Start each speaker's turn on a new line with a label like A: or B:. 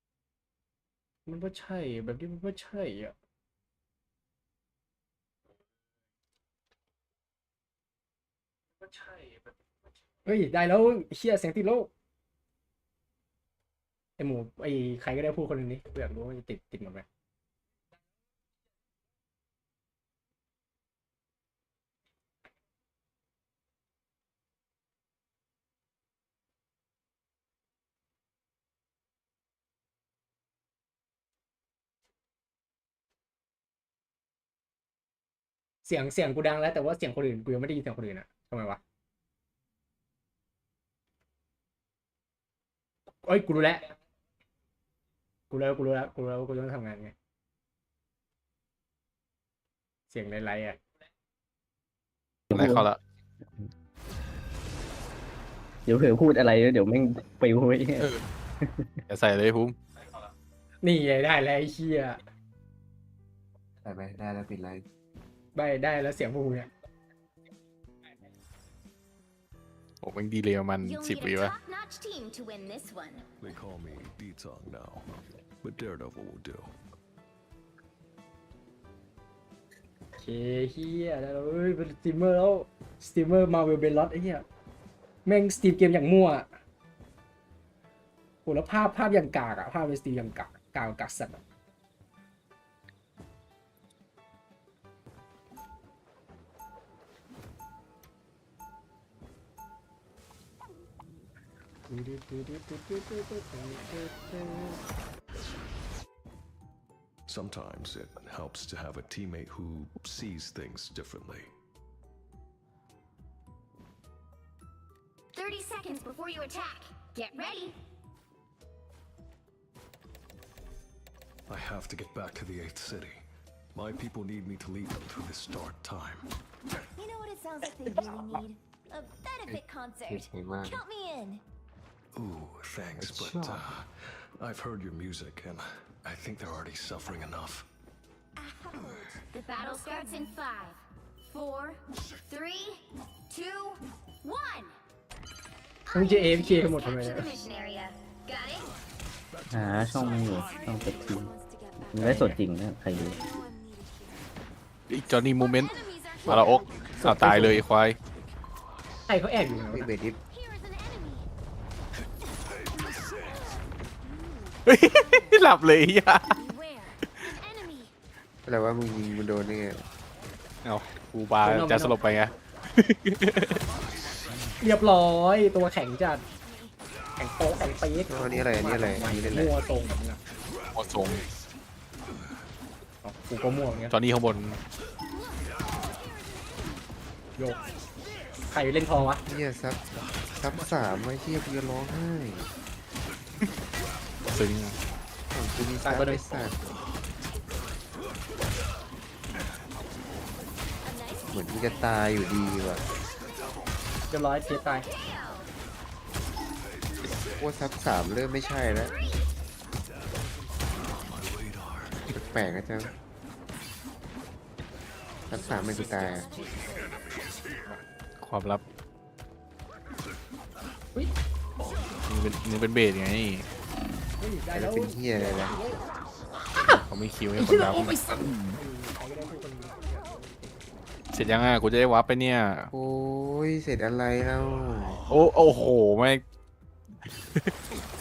A: มันไม่ใช่แบบนี้มันไม่ใช่อะไม่ใช่แบบเฮ้ย ได้แล้วเฮียเสียงติดโลกไอหมูไอใครก็ได้พูดคนหนึ่งนี้กูอยากรู้ว่าจะติดติดหมดไหม สียงเสียงกูดังแล้ว แต่ว่าเสียงคนอื่นกูยังไม่ได้ยินเสียงคนอื่นอะทำไมวะเอ้ยกูรู้แล้วกูรู้แล้วกูรู้แล้วกูรู้แล้วกูต้องทำงานไงเสียงไรๆอะ
B: ไม่เข้าละ
C: เดี๋ยวเผื่อพูดอะไรแล้วเดี๋ยวแม่งไปโว้ย
B: อย่าใส่เลยภูมิ
A: นี่ไงได้แล้วไอ้เชี่ย
D: ได้ไหมได้แล้วปิดไลน์
A: ได้ได้แล้วเสียงพวกมึงเนี่ย
B: โอ้แม่งดีเลยประมัน
E: You'll
B: สิบ
E: need
B: วิ
E: a
B: วะ
E: top-notch team to win this one.
F: They call me D-Tongue now, but Daredevil will do.
A: โอเคเฮียได้แล้วเอ้ยเป็นสตรีมเมอร์แล้วสตรีมเมอร์มาเวลเบลลอตไอ้เหี้ยแม่งสตรีมเกมอย่างมั่วอะโหแล้วภาพภาพอย่างกากอะภาพในสตรีมอย่างกากกากกากสัตว์อะ
F: Sometimes it helps to have a teammate who sees things differently.
E: 30 seconds before you attack. Get ready.
F: I have to get back to the 8th city. My people need me to lead them through this dark time.
E: You know what it sounds like they really need? A benefit concert. Count me in.
F: Ooh, thanks, but
D: Sure.
F: uh, I've heard your music, and I think they're already suffering enough.
E: The battle starts in five, four, three, two, one.
A: มึงจะ AFK กันหมดทำไม
E: Capture
A: เนี่ย
E: the mission area. Got it?
C: หาช่องมันอยู่ช่องเซ็กทีมันได้สดจริงนะใครดู
B: อีกจอห์นนี่มูเมนต์
E: Enemies are
B: มาละอกเอาตายเลยไอ้ควาย
A: ใครเขาแอบอยู่ไหน
D: พี่
A: วะ
D: เบดิฟ
B: หลับเลยไอ้เหี้ย
E: Beware. An enemy.
D: อะไรว่ามึงยิงมึงโดนนี่ไง
B: เอากูบาจะสลบไปไง
A: เรียบร้อยตัวแข็งจัดแข็งโป๊ะแข็งปี๊ด
D: อันนี้อะไรอันนี้อะไรอันนี้เล่นอะไร
A: มั่วตรงแบบนี้
B: หมดทรง
A: อ๋อกูก็มั่วอย่างเงี้ย
B: จอห์นนี่ข้างบน
A: โยกใครเล่นทองวะ
D: เฮียซับซับสามไอ้เฮียกูจะร้องไห้
B: ซึ้ง
D: ของกูมีซับไอ้สัตว์เหมือนกูจะตายอยู่ดีว่ะ
A: เรียบร้อยเทียตาย
D: ว่าซับสามเริ่มไม่ใช่แล้วแปลกๆนะจ๊ะซับสามเป็นกูตายอะ
B: ความลับ
A: อุ๊ย
B: มึงเป็นมึงเป็นเบสไง
A: เฮ้ย ได้
D: แล้
A: แล้วว
D: เป็นเฮียอะไรล่ะ
B: เขาไม่คิวให้
A: ไอ้
B: คน
A: ที่
B: ดั
A: เรา
B: บ
A: เอาไปสั่ง
B: เสร็จยังอะกูจะได้วาร์ปไปเนี่ย
D: โอ้ยเสร็จอะไรแล้ว
B: โอ้โอ้โหไม่ง